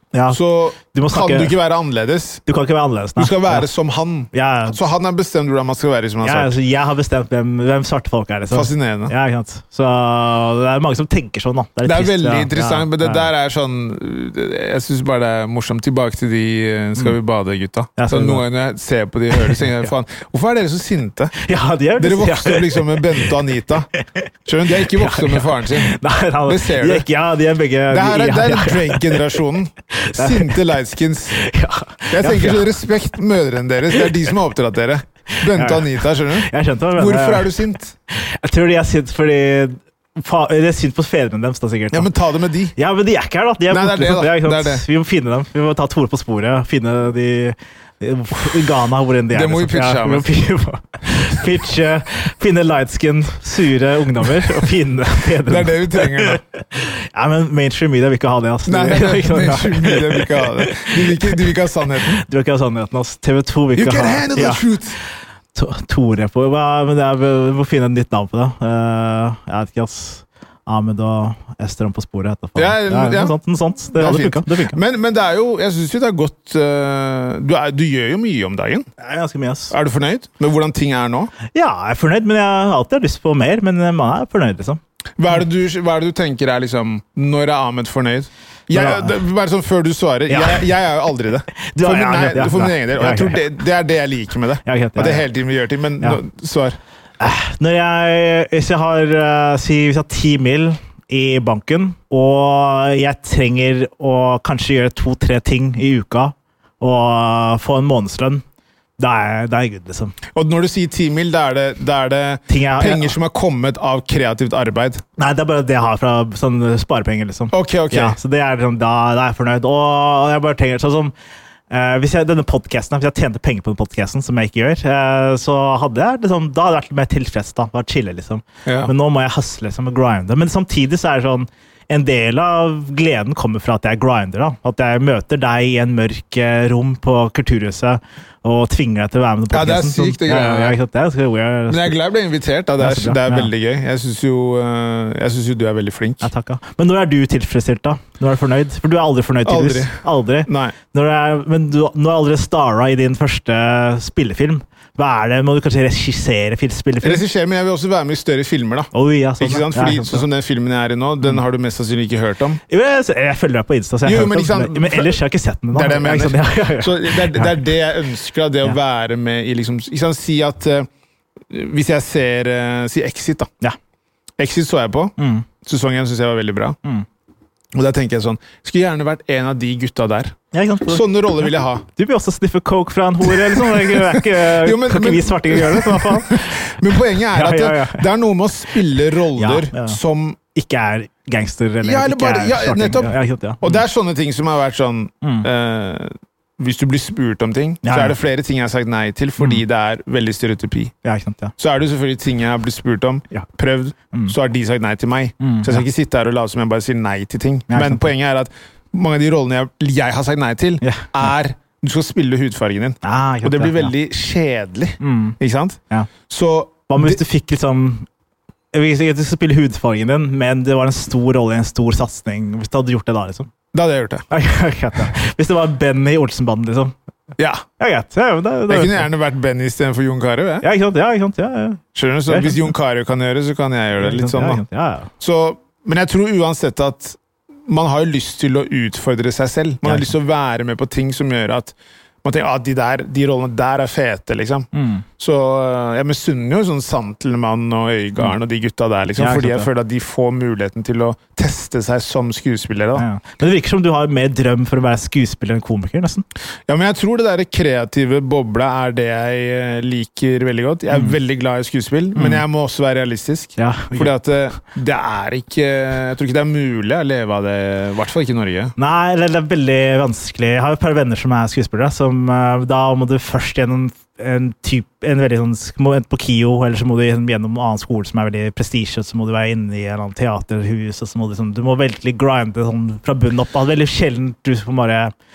ja. så Du må kan snakke- du ikke være annerledes. Du kan ikke være annerledes, Du skal være som han. Ja, ja. Så han har bestemt hvordan man skal være som han Ja, har sagt. altså, jeg har bestemt hvem, hvem svarte folk er. Liksom. Fascinerende. Ja, ikke sant? Så det er mange som tenker sånn. Da. litt Det er trist, veldig ja. interessant, Ja, men det ja. der er sånn Jeg syns bare det er morsomt. Tilbake til de eh, Skal vi bade-gutta. Mm. Ja, Skal Så vi Noen bade. ganger når jeg ser på de og hører det, så tenker jeg faen, hvorfor er dere så sinte? ja, de er, Dere vokste opp liksom med Bente og Anita. Skjønner du? De er ikke vokst opp med faren sin. Nei, nei, Det ser de du. er ikke, ja, de er begge Det her ja, er, det ja, er Drake-generasjonen. Sinte lightskins. ja. Jeg Ja, tenker ja. så respekt mødrene deres. Det er de som har oppdratt dere. Bente og Anita, skjønner du? Jeg skjønte hva du mener. Hvorfor er du sint? Jeg tror de er sint fordi fa, Det er synd på fedrene deres, da, sikkert. Ja, men ta det med de. Ja, men de er ikke her, da. De er Nei, det er borte det, fra- da. ja, ikke sant? Det er det. Vi må finne dem. Vi må ta Tore på sporet. Finne de, de i Ghana, hvor enn de er. Det må vi liksom. pitche Ja, ham. vi må- vi må- pitche, finne lightskin, sure ungdommer og finne Det bedre er det vi trenger nå. Ja, men mainstream media vil ikke ha det, ass. Nei, nei, Det nei, er ikke noe nei, bra. skjul det, vi ikke ha det. Du vil ikke, du vil ikke ha sannheten. Du vil ikke ha sannheten, altså. ass. TV 2 vil You ikke can ha handle the Ja, truth! To- Tore på hva, men det er, Vi må finne et nytt navn på det. Eh, jeg vet ikke, ass. Ahmed og Esther om på sporet. heter det faen. Ja, Ja, ja. Noe sånt. Noe sånt. Det, Det er hadde fint. funka. Det funka. Men, men det er jo, jeg syns jo det er godt øh, du, er, du gjør jo mye om dagen. Det er ganske mye, ass. Er du fornøyd med hvordan ting er nå? Ja, jeg er fornøyd, men jeg har alltid lyst på mer. Men man er fornøyd, liksom. Hva er det du, hva er det du tenker er liksom Når er Ahmed fornøyd? Jeg, Når er- det, bare sånn før du svarer. Ja. Jeg, jeg er jo aldri det. Du er- For, min- ja, nei, ja, for min ja. egen del. Og Ja, jeg tror ja, det, det er det jeg liker med det. Ja, greit, ja, At det ja. hele tiden vi gjør ting. Men Ja. nå- svar. Når jeg, hvis jeg har eh, si, hvis jeg har ti mil i banken, og jeg trenger å kanskje gjøre to-tre ting i uka og få en månedslønn, da er, da er jeg good, liksom. Og når du sier 10 mil, da er det, da er det Ting jeg- penger som er kommet av kreativt arbeid. Nei, det er bare det jeg har fra sånn sparepenger, liksom. Ok, ok. Ja, så det er liksom, da, da er jeg fornøyd. Og jeg bare tenker sånn som eh, hvis jeg, denne podcasten, hvis jeg tjente penger på den podcasten, som jeg ikke gjør, eh, så hadde jeg liksom, da hadde jeg vært mer tilfreds. da, vært chille liksom. Ja. Men nå må jeg hustle liksom, og grinde. Men samtidig så er det sånn en del av gleden kommer fra at jeg grinder. da, At jeg møter deg i en mørk eh, rom på Kulturhuset og tvinger deg til å være med på Ja, det er podcasten. sykt, det ja, ja, greiene ja, der. ikke sant? Det er ganske weird. Men jeg er glad jeg ble invitert. Da. Det, Det er så er, det bra, er ja. veldig gøy. Jeg syns jo, øh, jeg synes jo du er veldig flink. Ja, takk, ja. Men når er du tilfredsstilt, da? Når er du fornøyd? For du er aldri fornøyd, tydeligvis. Aldri. Nei. Når du er, men du, nå er aldri stara i din første spillefilm. Hva er det? Må du kanskje regissere fil- spillefilm? Regissør, men jeg vil også være med i større filmer. da Oi, ja, sånn, Ikke ja. sant? Fordi Ja, Sånn som den filmen jeg er i nå, den har du mest sannsynlig ikke hørt om. Jo, jeg, jeg følger deg på Insta, så jeg Jo, har hørt men om ikke den. sant? men ellers har jeg ikke sett den. da. Det er det jeg Ja, ikke mener. sant? Ja, ja, ja. Så det er, det er det jeg ønsker, da, det å Ja. være med i liksom ikke sant? Si at eh, Hvis jeg ser eh, Si Exit, da. Ja. Exit så jeg på. Mm. Sesongen syns jeg var veldig bra. Mm. Og da tenker jeg sånn Skulle gjerne vært en av de gutta der. Ja, ikke sant? Sånne roller vil jeg ha. Du vil også sniffe coke fra en hore, eller sånn. Det er ikke, det er ikke, Jo, men- kan ikke men- vi svartinger gjøre det? så hva faen? Men poenget er Ja, at ja, ja. det- det er noe med å spille roller Ja, ja. som Ikke er gangster, eller, Ja, eller ikke bare- er ja, svarting. nettopp. Ja, ikke sant, ja. Og det er sånne ting som har vært sånn eh, Hvis du blir spurt om ting, Mm. Ja, så ja. Mm. er det flere ting jeg har sagt nei til fordi det er veldig stereotypi. ja, ikke sant, ja. Så er det jo selvfølgelig ting jeg har blitt spurt om, Ja. Mm. prøvd, så har de sagt nei til meg. så jeg skal ikke sitte her og late som jeg bare sier nei til ting. Ja, Men sant. poenget er at mange av de rollene jeg, jeg har sagt nei til, Ja. er Du skal spille hudfargen din. Ah, ikke sant, Og det blir ja. Mm. veldig kjedelig, ikke sant? Ja. Så Hva med hvis du fikk liksom jeg vil ikke si at du skal spille hudfargen din, men det var en stor rolle i en stor satsing. Hvis du hadde gjort det da, liksom. da hadde jeg gjort det. Ja, greit, ja. Hvis det var Benny i Olsenbanden, liksom. Ja. Ja, greit. Ja, men da- da- Jeg kunne gjerne vært Benny istedenfor Jon Carew. jeg. Ja, ikke sant? Ja, ikke sant? Ja, ja. Skjønner du? Så Ja, Hvis Jon Carew kan gjøre det, så kan jeg gjøre det. Litt sånn, ja, da. ikke sant? Ja, ja. Så, men jeg tror uansett at man har jo lyst til å utfordre seg selv. Man har Ja. lyst til å være med på ting som gjør at man tenker at ah, de, der, de rollene der er fete, liksom. Mm. Så øh, jeg misunner jo sånn Santelmann og Øygarden og de gutta der, liksom. Mm. Ja, ikke fordi jeg sant, føler at de får muligheten til å teste seg som skuespillere. Da. Ja. Men det virker som du har mer drøm for å være skuespiller enn komiker, nesten. Ja. men jeg tror det der kreative bobla er det jeg øh, liker veldig godt. Jeg er veldig glad i skuespill, men jeg må også være realistisk. Mm. Ja, Fordi at øh, det er ikke Jeg tror ikke det er mulig å leve av det, i hvert fall ikke i Norge. Nei, eller det er veldig vanskelig. Jeg har jo et par venner som er skuespillere. Som, eh, da må du først gjennom en typ, en veldig sånn, sk- må enten på KIO, eller så må du gjennom gjennom en annen skole som er veldig prestisje, og så må du være inne i et eller annet teaterhus. og så må Du, liksom, du må veldig grinde sånn, fra bunnen opp. Det er veldig sjelden du får bare